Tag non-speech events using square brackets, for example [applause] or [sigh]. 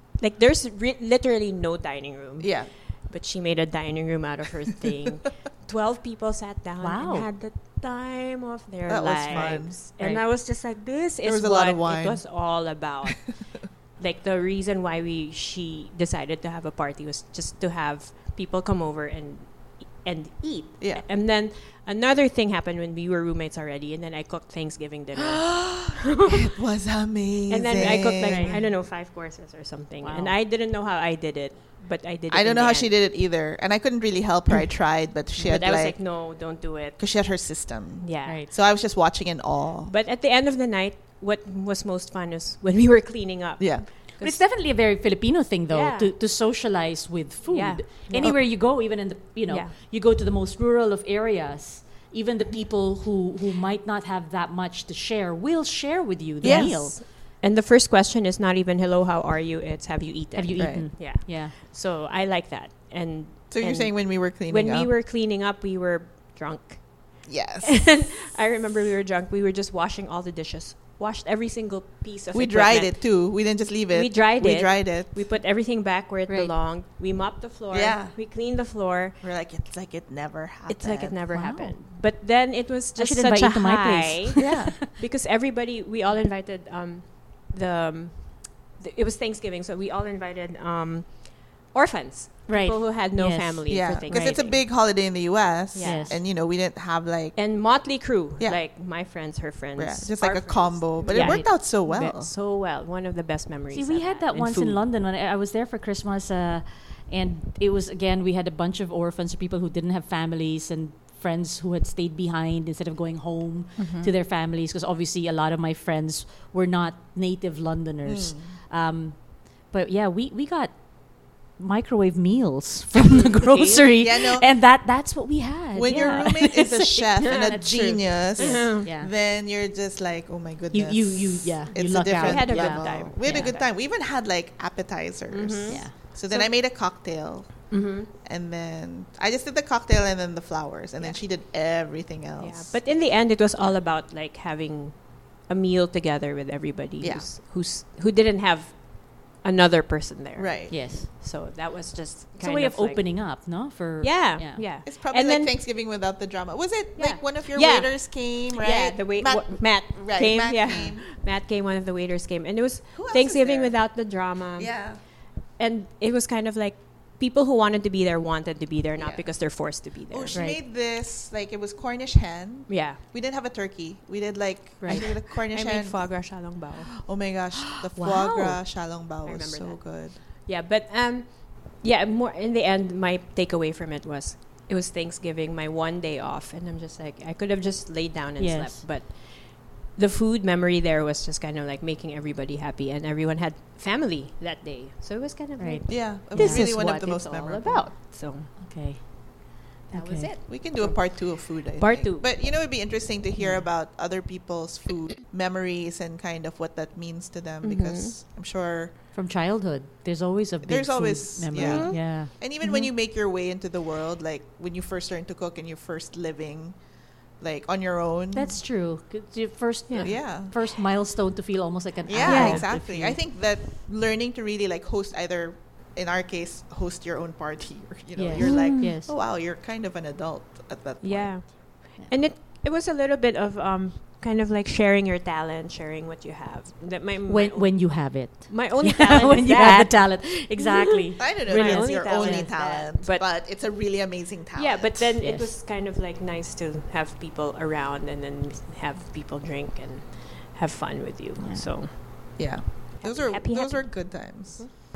like there's re- literally no dining room. Yeah, But she made a dining room out of [laughs] her thing. 12 people sat down Wow. and had the time of their That was fun. lives. And Right. I was just like this There is was a what lot of wine. it was all about. [laughs] like the reason why we she decided to have a party was just to have people come over and and eat. Yeah. And then another thing happened when we were roommates already, and then I cooked Thanksgiving [gasps] dinner. it was amazing. and then I cooked like Amazing. I don't know five courses or something, Wow. and I didn't know how I did it, but I did. It I in don't know how the end. Mm. she did it either, and I couldn't really help her. I tried, but she But had I was like like, no, don't do it. because she had her system. Yeah. Right. So I was just watching in awe. But at the end of the night, what was most fun is when we were cleaning up. Yeah, But it's definitely a very Filipino thing, though, Yeah. to, to socialize with food. Yeah. Yeah. Anywhere you go, even in the you know Yeah. you go to the most rural of areas, even the people who who might not have that much to share will share with you the Yes. meal. And the first question is not even "Hello, how are you?" It's "Have you eaten?" Have you Right. eaten? Yeah. Yeah. So I like that. And So you're and saying when we were cleaning when up? we were cleaning up, we were drunk. [laughs] yes, And I remember we were drunk. We were just washing all the dishes, washed every single piece of. we dried it equipment. too. We didn't just leave it. We dried we it. dried it. We put everything back where it Right. belonged. We mopped the floor. Yeah. We cleaned the floor. We're like it's like it never happened. It's like it never Wow. happened. But then it was I just should invite such a you to my place. [laughs] high Yeah. because everybody we all invited um, the, um, the it was Thanksgiving, so we all invited um, orphans, Right. people who had no Yes. family yeah, because for Thanksgiving. it's a big holiday in the U.S. Yes. and you know we didn't have like and motley crew, Yeah. like my friends, her friends, yeah, just our like a friends. combo, but Yeah. it worked out so Ve- well. so well. One of the best memories. See, we of had that And once food. in London when I, I was there for Christmas, uh, and it was again we had a bunch of orphans, or people who didn't have families, and friends who had stayed behind instead of going home Mm-hmm. to their families, because obviously a lot of my friends were not native Londoners. Mm. Um, but yeah, we we got microwave meals [laughs] from [laughs] the grocery, Yeah, no. [laughs] and that that's what we had. when yeah. your roommate is [laughs] It's a like- chef Yeah, and a that's true. genius, [laughs] Yes. Yeah. then you're just like, oh my you goodness. you you yeah, you It's a luck out. different. We had a good yeah. Mm-hmm. level. time. We had Yeah. a good time. We even had like appetizers. Yeah. So then I made a cocktail, Mhm. and then I just did the cocktail and then the flowers, and then she did everything Yeah, else. but in the end, it was all about like having a meal together with everybody Yeah. who's, who's who didn't have another person there. right, Yes, So that was just it's a kind way of, like- opening up, no? For yeah, yeah, It's probably And like then- Thanksgiving without the drama. Was it Yeah. like one of your Yeah. waiters came, right? Yeah, the wait Matt- Matt, Matt right, came. Matt yeah, came. [laughs] Matt came. One of the waiters came, and it was Who else is Thanksgiving there? without the drama. yeah. and it was kind of like people who wanted to be there wanted to be there, not Yeah. because they're forced to be Oh, there. she Right. made this like it was Cornish hen. yeah, We didn't have a turkey. We did like Right. I did a Cornish I hen. made foie gras shalong bao. Oh my gosh, [gasps] the foie Wow. gras shalong bao I was remember so that. good. Yeah, but um, yeah. More in the end, my takeaway from it was it was Thanksgiving, my one day off, and I'm just like I could have just laid down and Yes. slept, but the food memory there was just kind of like making everybody happy, and everyone had family that day, so it was kind of Right. like Yeah, it this was really is one what of the it's most all memorable. about. So okay. that was Okay. it. We can do a part two of food. I Part think. two. but you know, it'd be interesting to hear about other people's food memories and kind of what that means to them Mm-hmm. because I'm sure. From childhood, there's always a big There's food always- memory. yeah. yeah. And even Mm-hmm. when you make your way into the world, like when you first learn to cook and you're first living, like on your own. That's true. It's your First, Yeah. yeah. first milestone to feel almost like an Yeah, adult, if exactly. you- I think that learning to really like host either, in our case, host your own party. [laughs] Or, you know, Yes. you're like, Yes. oh wow, you're kind of an adult at that point. Yeah. And it it was a little bit of um kind of like sharing your talent, sharing what you have. That my when my, when you have it, [laughs] my only talent when you is have the that. [laughs] talent, [laughs] exactly. I don't know Brilliant. if it's Only your talent only is talent, that, but- but, it's a really amazing talent. Yeah, but then it Yes. was kind of like nice to have people around and then have people drink and have fun with you. Yeah. So yeah, those were happy, those happy. were good times.